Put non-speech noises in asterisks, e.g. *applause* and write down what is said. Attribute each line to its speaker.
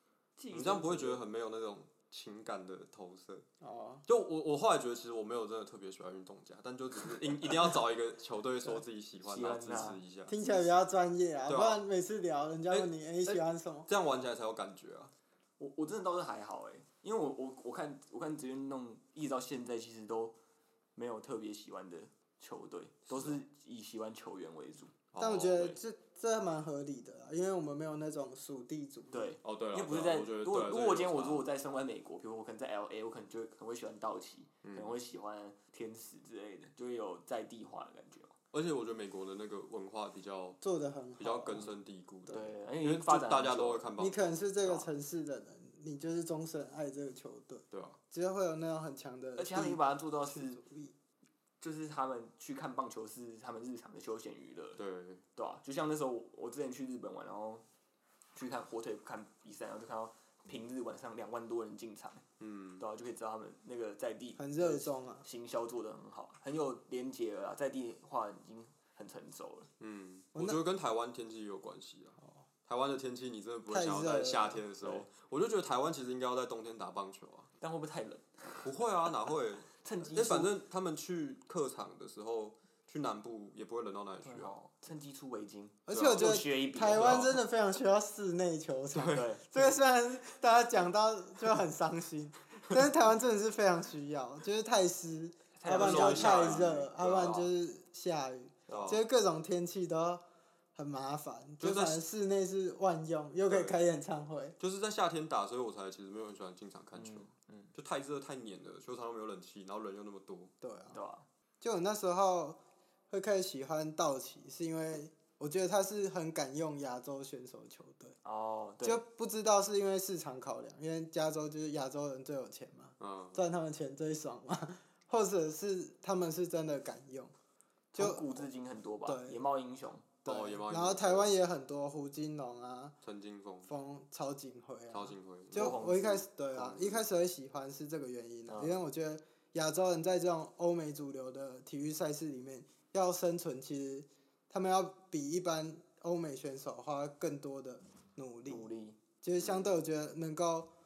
Speaker 1: 你
Speaker 2: 你们这样不会觉得很没有那种情感的投射？
Speaker 3: 哦，
Speaker 2: 就我我后来觉得其实我没有真的特别喜欢运动家，但就只是一一定要找一个球队说自己喜欢，
Speaker 1: 喜
Speaker 2: 然
Speaker 1: 欢
Speaker 2: 后支持一下，
Speaker 3: 听起来比较专业啊，
Speaker 2: 对啊
Speaker 3: 不然每次聊人家问你，哎、你
Speaker 2: 哎
Speaker 3: 喜欢什么？
Speaker 2: 这样玩起来才有感觉啊。
Speaker 1: 我我真的倒是还好哎、因为我我我看我看职业运动一直到现在其实都没有特别喜欢的球队，都是以喜欢球员为主。
Speaker 3: *laughs* 但我觉得
Speaker 2: 哦
Speaker 3: 这这蛮合理的啦，啊因为我们没有那种属地主。
Speaker 1: 对，
Speaker 2: 哦对
Speaker 1: 因
Speaker 2: 了，
Speaker 1: 为不是
Speaker 2: 对
Speaker 1: 在
Speaker 2: 啊我觉得
Speaker 1: 如果
Speaker 2: 对
Speaker 1: 如果我今
Speaker 2: 这
Speaker 1: 天
Speaker 2: 个有
Speaker 1: 我
Speaker 2: 差
Speaker 1: 如果在身在美国，比如我可能在 L A，我可能就很会喜欢道奇，
Speaker 3: 嗯
Speaker 1: 可
Speaker 2: 嗯
Speaker 1: 能会喜欢天使之类的，就会有在地化的感觉嘛。
Speaker 2: 而且我觉得美国的那个文化比较
Speaker 3: 做的很好，
Speaker 2: 比较根深蒂固的，
Speaker 1: 对，而且
Speaker 2: 因为就
Speaker 1: 发展
Speaker 2: 大
Speaker 1: 很
Speaker 2: 家
Speaker 1: 久
Speaker 2: 都会
Speaker 1: 了
Speaker 2: 看棒
Speaker 3: 你
Speaker 2: 球，
Speaker 3: 可能是这个城市的人，你就是终身爱这个球队，
Speaker 2: 对啊，
Speaker 3: 就是会有那种很强的
Speaker 1: 而且他们已
Speaker 3: 地
Speaker 1: 经把它做到
Speaker 3: 主
Speaker 1: 是，
Speaker 3: 义。
Speaker 1: 就是他们去看棒球是他们日常的休闲娱乐，
Speaker 2: 对，
Speaker 1: 对吧、就像那时候我我之前去日本玩，然后去看火腿看比赛，然后就看到平日晚上两万多人进场，
Speaker 2: 嗯，
Speaker 1: 对吧、啊就可以知道他们那个在地
Speaker 3: 很热衷啊。
Speaker 1: 行销做的很好，很有连结了啦，在地化已经很成熟了。
Speaker 2: 嗯，
Speaker 3: 我
Speaker 2: 我
Speaker 3: 哦那
Speaker 2: 觉得跟台湾天气也有关系啊。台湾的天气你真的不会
Speaker 3: 太
Speaker 2: 想要
Speaker 3: 热
Speaker 2: 在
Speaker 3: 了
Speaker 2: 夏天的时
Speaker 1: 哦对
Speaker 2: 候，我就觉得台湾其实应该要在冬天打棒球啊。
Speaker 1: 但会不会太冷？
Speaker 2: 不会啊，哪
Speaker 1: *laughs*
Speaker 2: 会？
Speaker 1: 趁机
Speaker 2: 那
Speaker 1: 出
Speaker 2: 反正他们去客场的时候，去南部也不会冷到哪里去
Speaker 1: 对
Speaker 2: 啊。
Speaker 1: 哦，趁机出围巾，
Speaker 3: 而且我觉
Speaker 1: 就
Speaker 3: 得
Speaker 1: 学一笔。
Speaker 3: 台湾
Speaker 1: 对吧
Speaker 3: 真的非常需要室内球场。
Speaker 1: *laughs* 对，
Speaker 3: 这个虽然大家讲到就很
Speaker 1: *laughs*
Speaker 3: 伤心，但是台湾真的是非常需要，就是太湿，
Speaker 1: 太
Speaker 3: 要不然
Speaker 2: 热
Speaker 3: 就太热，要不
Speaker 1: 对啊哦
Speaker 3: 然就是下雨，
Speaker 2: 对啊
Speaker 3: 就是各种天气都很麻烦。
Speaker 2: 就
Speaker 3: 就
Speaker 2: 在
Speaker 3: 反正室内是万用，又可以开演唱会。
Speaker 2: 就是在夏天打，所以我才其实没有很喜欢进场看球，
Speaker 1: 嗯，
Speaker 2: 就太热太黏了，球场又没有冷气，然后人又那么多。
Speaker 3: 对啊，
Speaker 1: 对吧？
Speaker 3: 就我那时候会开始喜欢道奇，是因为我觉得他是很敢用亚洲选手球队，
Speaker 1: 哦，对
Speaker 3: 就，不知道是因为市场考量，因为加州就是亚洲人最有钱嘛，
Speaker 2: 嗯，
Speaker 3: 赚他们钱最爽嘛，或者是他们是真的敢用。就
Speaker 1: 从哦古至今很多吧，
Speaker 3: 对
Speaker 1: 野猫英雄，
Speaker 3: 对，
Speaker 2: 哦野猫也
Speaker 3: 然后台湾也很多胡金龙啊、
Speaker 2: 陈金峰、
Speaker 3: 风曹景辉啊
Speaker 2: 曹，景辉，
Speaker 3: 就
Speaker 1: 罗宏
Speaker 3: 我一
Speaker 1: 志
Speaker 3: 开始对啊
Speaker 2: 黄，
Speaker 3: 一开始会喜欢是这个原因啊，
Speaker 1: 嗯
Speaker 3: 因为我觉得亚洲人在这种欧美主流的体育赛事里面要生存，其实他们要比一般欧美选手花更多的努力，
Speaker 1: 努
Speaker 2: *laughs*
Speaker 1: 力，
Speaker 3: 就是相对我觉得能够